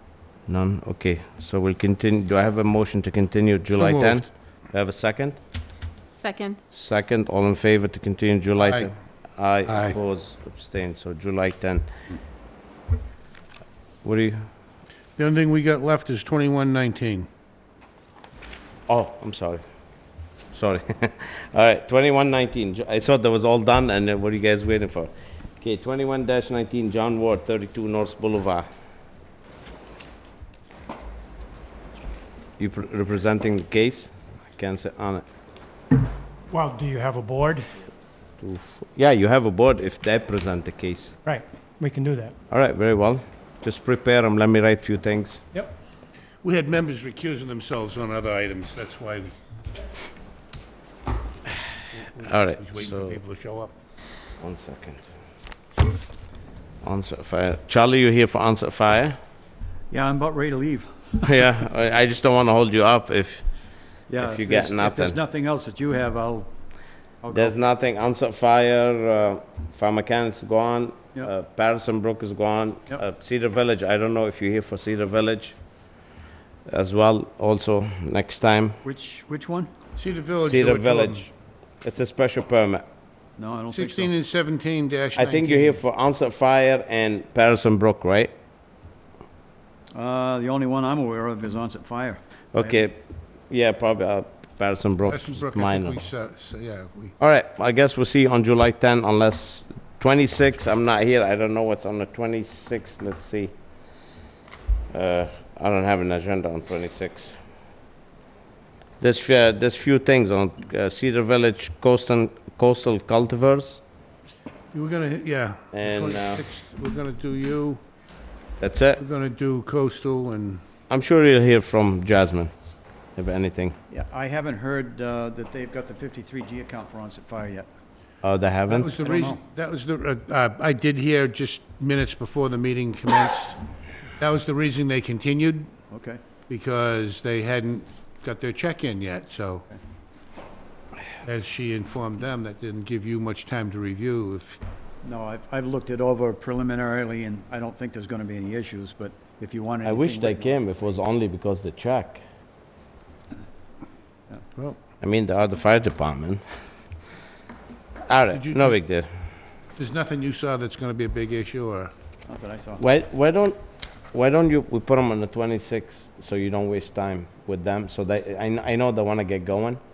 None, okay, so we'll continue, do I have a motion to continue July moved. 10? Do I have a second? Second. Second, all in favor to continue July Aye. 10? Aye. Aye. Oppose, abstain, so July 10. What do you, The only thing we got left is 2119. oh, I'm sorry. Sorry. All right, 2119, Ju- I thought that was all done, and uh, what are you guys waiting for? Okay, 21-19, John Ward, 32 North Boulevard. You pr- representing the case? I can't say uh, on it. Well, do you have a board? Yeah, you have a board if they present the case. Right, we can do that. All right, very well. Just prepare them, let me write few things. Yep. We had members recusing themselves on other items, that's why we All right, was waiting for so, people to show up. one second. Onset Fire, Charlie, you here for Onset Fire? Yeah, I'm about ready to leave. Yeah, I, I just don't wanna hold you up if, Yeah, If you there's- got If there's nothing. nothing else that you have, I'll, I'll go. there's nothing, Onset Fire, uh, Pharmacan's gone, Yep. uh, Patterson Brook is gone, Yep. uh, Cedar Village, I don't know if you're here for Cedar Village as well, also, next time. Which, which one? Cedar Village. there Cedar were two of them. Village, it's a special permit. No, I don't think 16 so. and 17 dash I 19. think you're here for Onset Fire and Patterson Brook, right? Uh, the only one I'm aware of is Onset Fire. Okay, yeah, probably, uh, Patterson Brook, Patterson Brook, I minor. think we, sa- sa- yeah, we, All right, I guess we'll see you on July 10 unless 26, I'm not here, I don't know what's on the 26, let's see. Uh, I don't have an agenda on 26. There's, fe- there's few things on uh, Cedar Village coastal, coastal cultivars, you were gonna, hit- yeah. the and uh, 26th, We're gonna do you, that's it. we're gonna do coastal and, I'm sure you'll hear from Jasmine, if anything. Yeah, I haven't heard, uh, that they've got the 53G account for Onset Fire yet. Oh, they that haven't? was the I don't reason, know. that was the, uh, uh, I did hear just minutes before the meeting commenced. That was the reason they continued, Okay. because they hadn't got their check in yet, so. As she informed them, that didn't give you much time to review if, No, I've, I've looked it over preliminarily, and I don't think there's gonna be any issues, but if you want I anything... wish they written- came, if it was only because the check. well, I mean, they are the fire department. All right, Did you- no big deal. there's nothing you saw that's gonna be a big issue, or? Not that I saw. Why, why don't, why don't you, we put them on the 26th, so you don't waste time with them, so they, I, kn- I know they wanna get going.